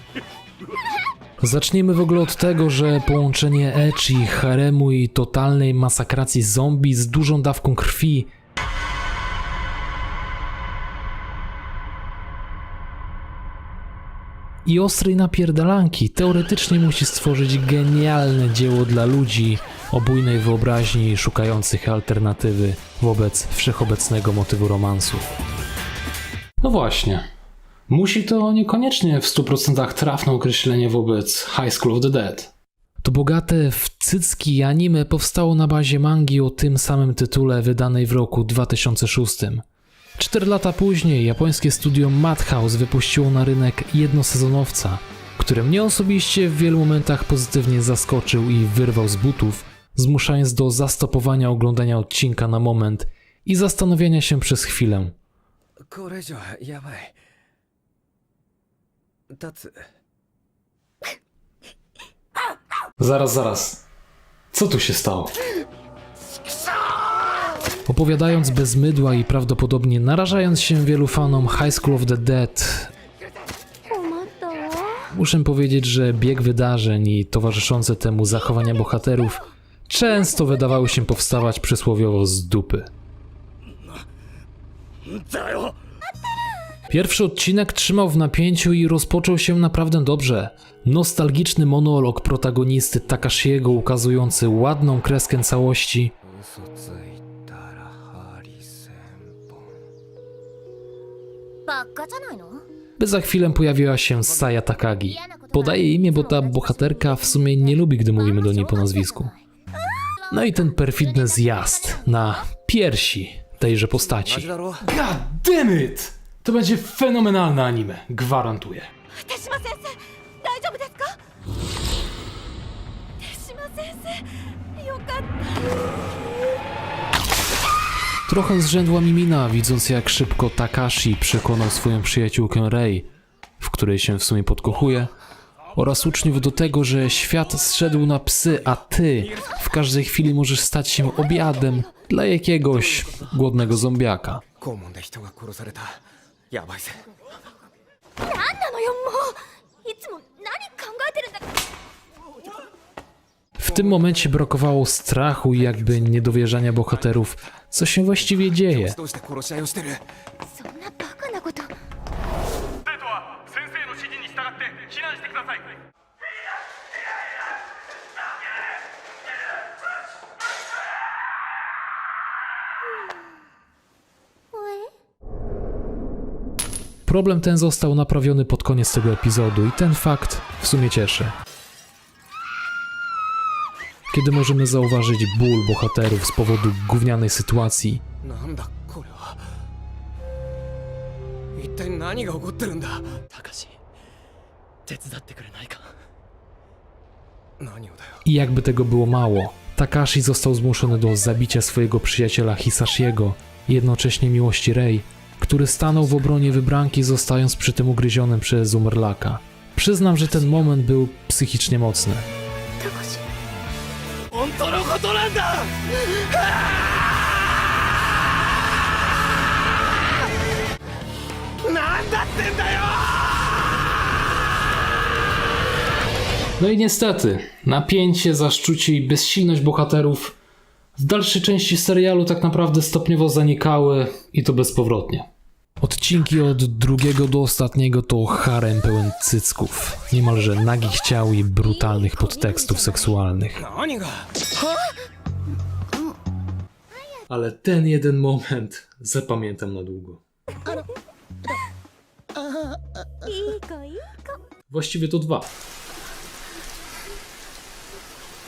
Zacznijmy w ogóle od tego, że połączenie ecchi, haremu i totalnej masakracji zombie z dużą dawką krwi i ostrej napierdalanki teoretycznie musi stworzyć genialne dzieło dla ludzi o bujnej wyobraźni szukających alternatywy wobec wszechobecnego motywu romansów. No właśnie. Musi to niekoniecznie w 100% trafne określenie wobec High School of the Dead. To bogate w cycki anime powstało na bazie mangi o tym samym tytule wydanej w roku 2006. Cztery lata później japońskie studio Madhouse wypuściło na rynek jednosezonowca, który mnie osobiście w wielu momentach pozytywnie zaskoczył i wyrwał z butów, zmuszając do zastopowania oglądania odcinka na moment i zastanowienia się przez chwilę. これ以上やばい。Tacy. Zaraz, zaraz. Co tu się stało? Opowiadając bez mydła i prawdopodobnie narażając się wielu fanom High School of the Dead, muszę powiedzieć, że bieg wydarzeń i towarzyszące temu zachowania bohaterów często wydawały się powstawać przysłowiowo z dupy. Pierwszy odcinek trzymał w napięciu i rozpoczął się naprawdę dobrze. Nostalgiczny monolog protagonisty Takashiego ukazujący ładną kreskę całości. By za chwilę pojawiła się Saya Takagi. Podaję imię, bo ta bohaterka w sumie nie lubi, gdy mówimy do niej po nazwisku. No i ten perfidny zjazd na piersi tejże postaci. God damn it! To będzie fenomenalne anime, gwarantuję. 手島先生大丈夫ですか手島先生よかった Trochę zrzędła mi mina, widząc jak szybko Takashi przekonał swoją przyjaciółkę Rei, w której się w sumie podkochuje, oraz uczniów do tego, że świat zszedł na psy, a ty w każdej chwili możesz stać się obiadem dla jakiegoś głodnego zombiaka. やばいぜ。何なのよもう。いつも何考えてるんだ W tym momencie brakowało strachu i jakby niedowierzania bohaterów, co się właściwie dzieje. Problem ten został naprawiony pod koniec tego epizodu i ten fakt w sumie cieszy. Kiedy możemy zauważyć ból bohaterów z powodu gównianej sytuacji, i jakby tego było mało, Takashi został zmuszony do zabicia swojego przyjaciela Hisashiego jednocześnie miłości Rei który stanął w obronie wybranki, zostając przy tym ugryzionym przez umerlaka. Przyznam, że ten moment był psychicznie mocny. No i niestety, napięcie, zaszczucie i bezsilność bohaterów w dalszej części serialu tak naprawdę stopniowo zanikały i to bezpowrotnie. Odcinki od drugiego do ostatniego to harem pełen cycków, niemalże nagich ciał i brutalnych podtekstów seksualnych. Ale ten jeden moment zapamiętam na długo. Właściwie to dwa.